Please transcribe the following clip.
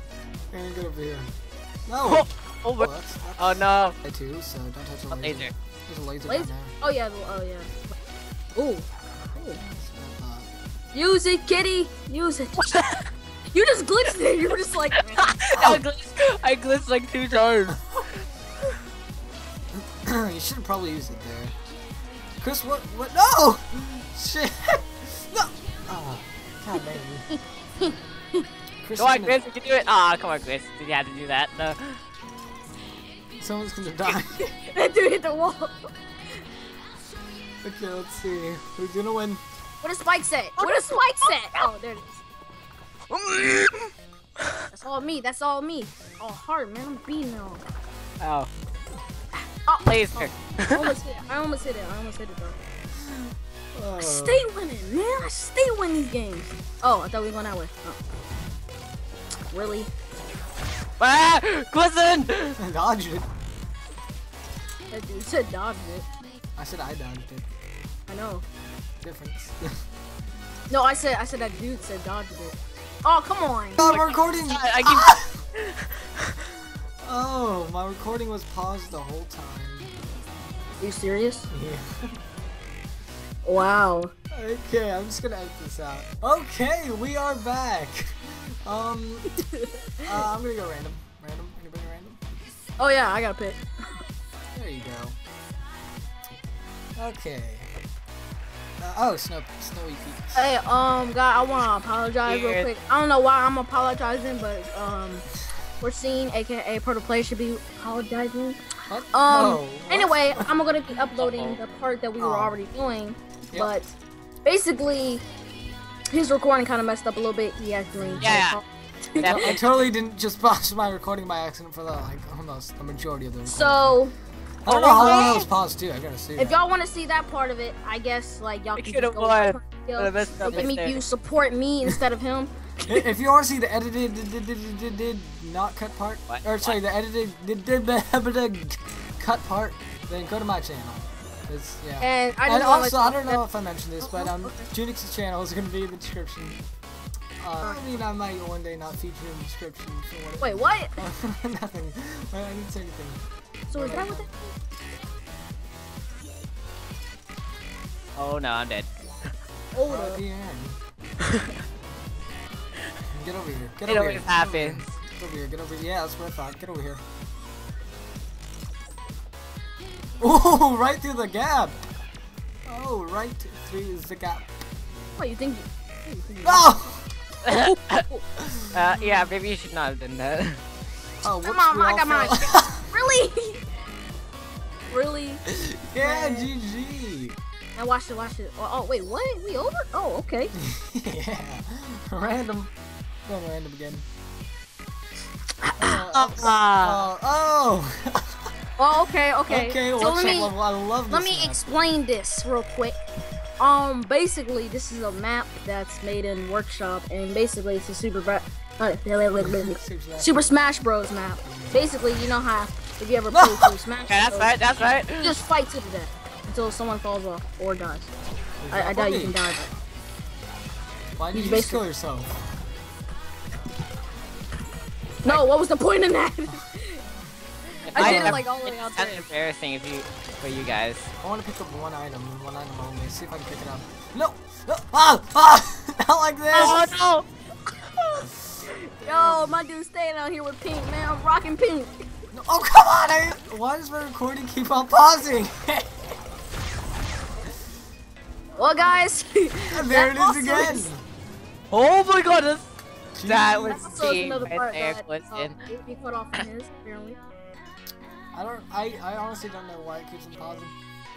Aaron, get over here. No. Oh, oh, Oh, that's, that's oh no. I too, so don't touch the laser. laser. There's a laser, Laser? down there. Oh yeah. Oh yeah. Ooh. Ooh. That's what I thought. Use it, kitty. Use it. you just glitched it. You were just like. I glitched, I glitched like two times. you should have probably used it there. Chris, what? What? No! Shit! No! Oh, god dang. Chris, Come on, is gonna- Chris, you can do it. Ah, come on, Chris. Did you have to do that? No. Someone's gonna die. that dude hit the wall. okay, let's see. Who's gonna win? What a spike set? What a spike set? Oh, there it is. That's all me. That's all me. Oh, hard man. I'm beating it all. Oh, Oh, laser. I almost hit it. I almost hit it. I almost hit it though. Oh. I stay winning, man. I stay winning these games. Oh, I thought we were going that way. Oh. Really? ah, Glisten! I dodged it. That dude said dodge it. I said I dodged it. I know. Difference. No, I said I said that dude said dodge it. Oh, come on. oh, I'm recording! I keep. Oh, my recording was paused the whole time. Are you serious? Yeah. Wow. Okay, I'm just gonna edit this out. Okay, we are back. Um, uh, I'm gonna go random. Random. Anybody random? Oh yeah, I got a pick. There you go. Okay. Uh, oh, snow, snowy peaks. Hey, um, guy, I wanna apologize real Yeah. quick. I don't know why I'm apologizing, but um, we're seeing, aka Purtle Player should be apologizing. What? Um. Oh. Anyway, I'm gonna be uploading Uh-oh. the part that we were Oh. already doing, Yep. but basically, his recording kind of messed up a little bit. He actually. Yeah. No, I totally didn't just pause my recording by accident for the like almost the majority of the recording. So, I don't know how long I was paused too. I gotta see. if y'all want to see that part of it, I guess like y'all can just go won. watch my. Would've messed up It would make there. you support me instead of him. I- if you want to see the edited did, did, did, did, did not cut part, What? or sorry, the edited did, did, did, did cut part, then go to my channel. It's, yeah. And I and just wanna also, I don't know if I mentioned this, but um, Junix's channel is gonna be in the description. Uh, I mean, I might one day not feature in the description for what. Wait, what? Nothing. I didn't say anything. So is that what that? Oh no, I'm dead. Oh, Uh, the- the end. Get over here. Get It over always here. happens. Get over here. Get over here. Yeah, that's what I thought. Get over here. Oh, right through the gap. Oh, right through the gap. what you think? You, you think you- Oh! Uh, yeah, maybe you should not have done that. Oh, whoops, Come on, we I got mine. really? really? yeah, GG. And watch it, watch it. Oh, oh, wait, what? We over? Oh, okay. yeah. Random. Going random again. Uh, Ah. oh, oh. Oh, okay, okay. okay, so let me level? I love this let me map. explain this real quick. Um, basically, this is a map that's made in Workshop, and basically, it's a super uh, Super Super Smash Bros. map. Basically, you know how if you ever play Super Smash Okay, that's right, that's right. you just fight to the death until someone falls off or dies. I, I doubt you can die, but Why did He's you just kill yourself? No, what was the point in that? I did it like all the way it's out there. of embarrassing if you for you guys. I want to pick up one item, one item only. See if I can pick it up. No! No! Ah! Ah! Not like this! Oh no! Yo, my dude's staying out here with pink, man. I'm rocking pink. No, Oh, come on! I, why does my recording keep on pausing? Well, guys, there it that is also again! is- Oh my goodness! That was That also is Steve right there, that Clifton. uh, he cut off from his, apparently. I don't. I. I honestly don't know why it keeps on pausing.